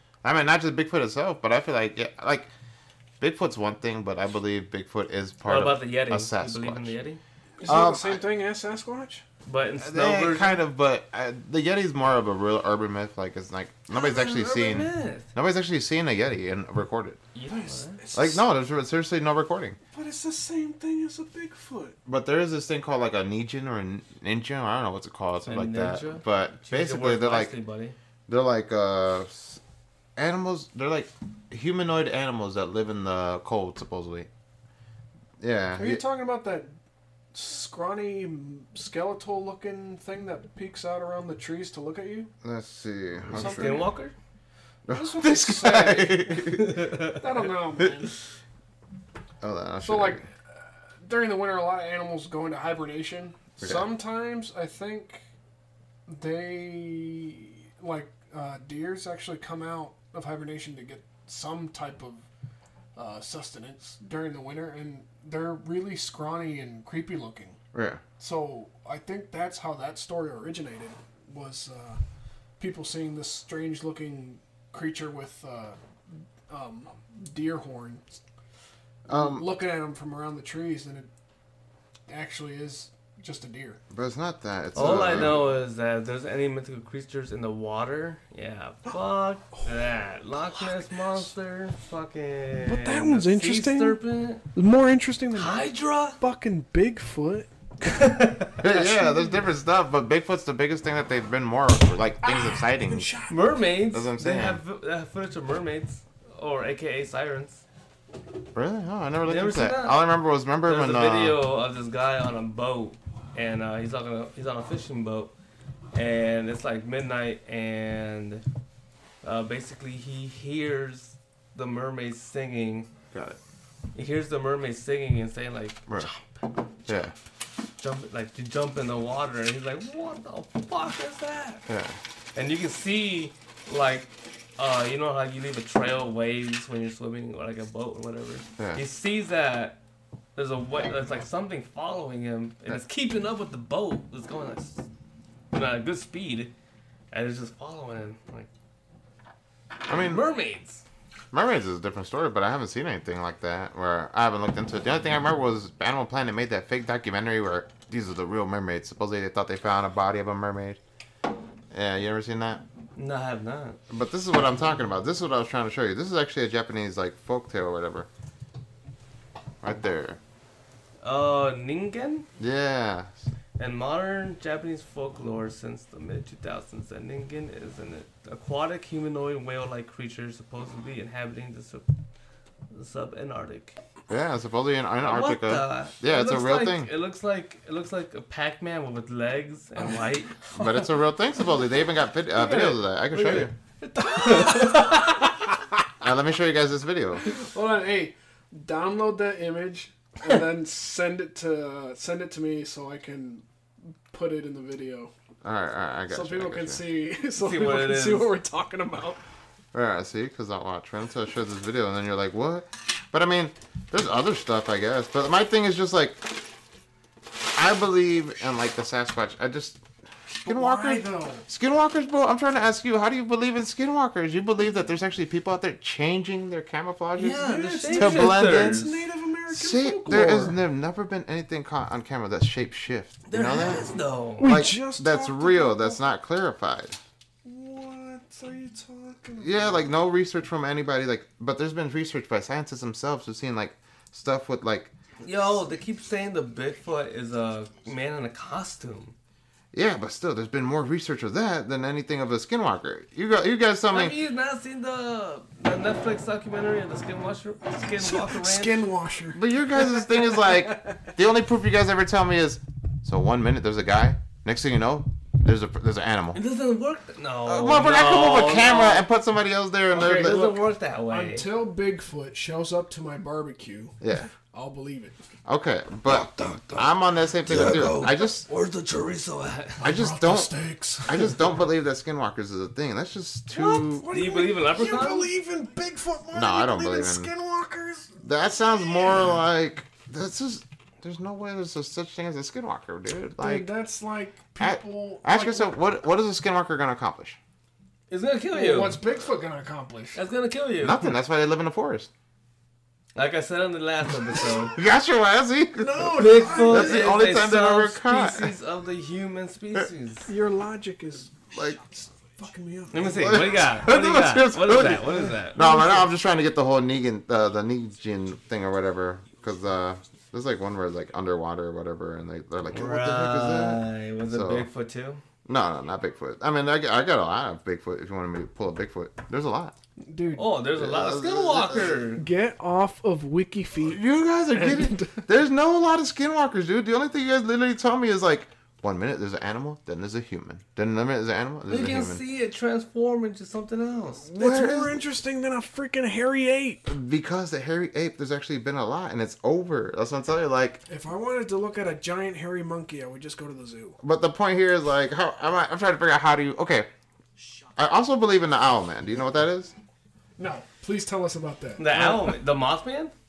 I mean, not just Bigfoot itself, but I feel like yeah, like Bigfoot's one thing, but I believe Bigfoot is part What about of the Yeti? a Sasquatch. You believe in the Yeti? Is that Um, the same thing as Sasquatch? But in snow They version, eh, kind of, but uh, the Yeti's more of a real urban myth. Like it's like nobody's actually seen. Myth. Nobody's actually seen a Yeti and recorded. You But know it's, it's Like the- no, there's seriously no recording. But it's the same thing as a Bigfoot. But there is this thing called like a Nijin or a ninja. I don't know what's it called, something A like ninja? that. But basically, they're like buddy. they're like uh s- animals. They're like humanoid animals that live in the cold, supposedly. Yeah. Are you talking about that scrawny, skeletal-looking thing that peeks out around the trees to look at you? Let's see. I'm sure- Something Skinwalker. That's what this they guy. I don't know, man. Hold on, I'll So show like you. during the winter, a lot of animals go into hibernation. Okay. Sometimes I think they like uh, deers actually come out of hibernation to get some type of uh, sustenance during the winter, and they're really scrawny and creepy looking. yeah. So I think that's how that story originated. Was uh, people seeing this strange looking creature with uh, um, deer horn Um, looking at them from around the trees, and it actually is just a deer. But it's not that. It's All uh, I know is that if there's any mythical creatures in the water, yeah, fuck that. Loch Ness monster, fucking. But that one's sea interesting. serpent, More interesting than Hydra. fucking Bigfoot. yeah, there's different stuff, but Bigfoot's the biggest thing that they've been more like things Ah, of sightings. Mermaids. That's what I'm They saying. have they have footage of mermaids, or AKA sirens. Really? Oh, I never looked Never into seen that. that? All I remember was remember There's a when uh, video of this guy on a boat, and uh, he's on a he's on a fishing boat, and it's like midnight, and uh, basically he hears the mermaids singing. Got it. He hears the mermaids singing and saying like, Right. Yeah, jump like you jump in the water and he's like what the fuck is that yeah. and you can see like uh you know how you leave a trail of waves when you're swimming or like a boat or whatever Yeah. he sees that there's a way there's like something following him and it's keeping up with the boat it's going at, s- you know, at a good speed and it's just following him like I mean, mermaids mermaids is a different story, but I haven't seen anything like that where I haven't looked into it. The only thing I remember was Animal Planet made that fake documentary where these are the real mermaids. Supposedly they thought they found a body of a mermaid. Yeah, you ever seen that? no i have not But this is what I'm talking about. This is what I was trying to show you. This is actually a Japanese like folktale or whatever. Right there. uh ningen Yeah. In modern Japanese folklore since the mid 2000s, the ningen is an aquatic humanoid whale like creature supposedly inhabiting the sub subantarctic. Yeah, supposedly in What Antarctica. the? Yeah, It it's a looks real like- thing. It looks like it looks like a Pac-Man with legs and white. But it's a real thing, supposedly. They even got vid- uh, Look at it. videos of that. I can Look show at you. Uh, let me show you guys this video. Hold on, hey, download that image and then send it to send it to me so I can put it in the video All right, all right, I got so you. I people got can you. see so See people what it can see is. what we're talking about. All right, see, because I watch. Right? Until I show this video, and then you're like, what? But I mean, there's other stuff, I guess. But my thing is just like, I believe in like the Sasquatch. I just Why, Skinwalker. though? Skinwalkers, bro. I'm trying to ask you, how do you believe in skinwalkers? You believe that there's actually people out there changing their camouflages? yeah, the To shapeshifters. blend in. It's Native American See, folklore. there is there never been anything caught on camera that shape shift. You There know that? has though. We Like just that's talked real. about That's not clarified. What are you talking about? Yeah, like no research from anybody. Like, but there's been research by scientists themselves who've seen like stuff with like Yo, they keep saying the Bigfoot is a man in a costume. yeah, but still, there's been more research of that than anything of a skinwalker. You got you guys tell Have me. you not seen the, the Netflix documentary of the Skinwalker Skinwalker Ranch? Skinwasher. But your guys' thing is like the only proof you guys ever tell me is so one minute there's a guy, next thing you know, there's a there's an animal. It doesn't work. Th- no. Uh, Motherfucker, I can move Oh, no, a camera no. and put somebody else there and It they're doesn't like- work that way. Until Bigfoot shows up to my barbecue, yeah. I'll believe it. Okay, but I'm on that same thing with you. I just Where's the chorizo at? I just Brought the don't steaks. I just don't believe that skinwalkers is a thing. That's just too. Do you believe in leprechauns? in Bigfoot more No, I don't believe in- Skinwalkers? That sounds more like that's just. There's no way there's a such thing as a skinwalker, dude. Like, Like, that's like a- people. ask like, yourself what what is a skinwalker gonna accomplish? It's gonna kill well, you. what's Bigfoot gonna accomplish? That's gonna kill you. Nothing. That's why they live in the forest. Like I said on the last episode, That's your lassie. No, Bigfoot That's is the only a time they've ever caught. subspecies of the human species. Your logic is Like, fucking me up. Let me see. What do you got? What do you got? What is that? What is that? no, man, I'm just trying to get the whole Negan, uh, the Negan thing or whatever, because uh, there's like one where it's like underwater or whatever, and they they're like, "Hey, what the heck is that? Right. Was it So- Bigfoot too? No, no, not Bigfoot. I mean, I, got- I got a lot of Bigfoot. If you want me to pull a Bigfoot, there's a lot. Dude, Oh, there's a lot of Yeah. Skywalker. get off of Wiki Feet. You guys are getting. there's no lot of skinwalkers, dude. The only thing you guys literally tell me is like, one minute there's an animal, then there's a human, then another minute there's an animal, then there's You a can human. see it transform into something else. That's Where is- more interesting than a freaking hairy ape. because the hairy ape, there's actually been a lot, and it's over. That's what I'm telling you. Like, If I wanted to look at a giant hairy monkey, I would just go to the zoo. but the point here is like, how I'm, I'm trying to figure out how do you? Okay, I also believe in the owl man. Do you know what that is? No, please tell us about that. The owl, the Mothman,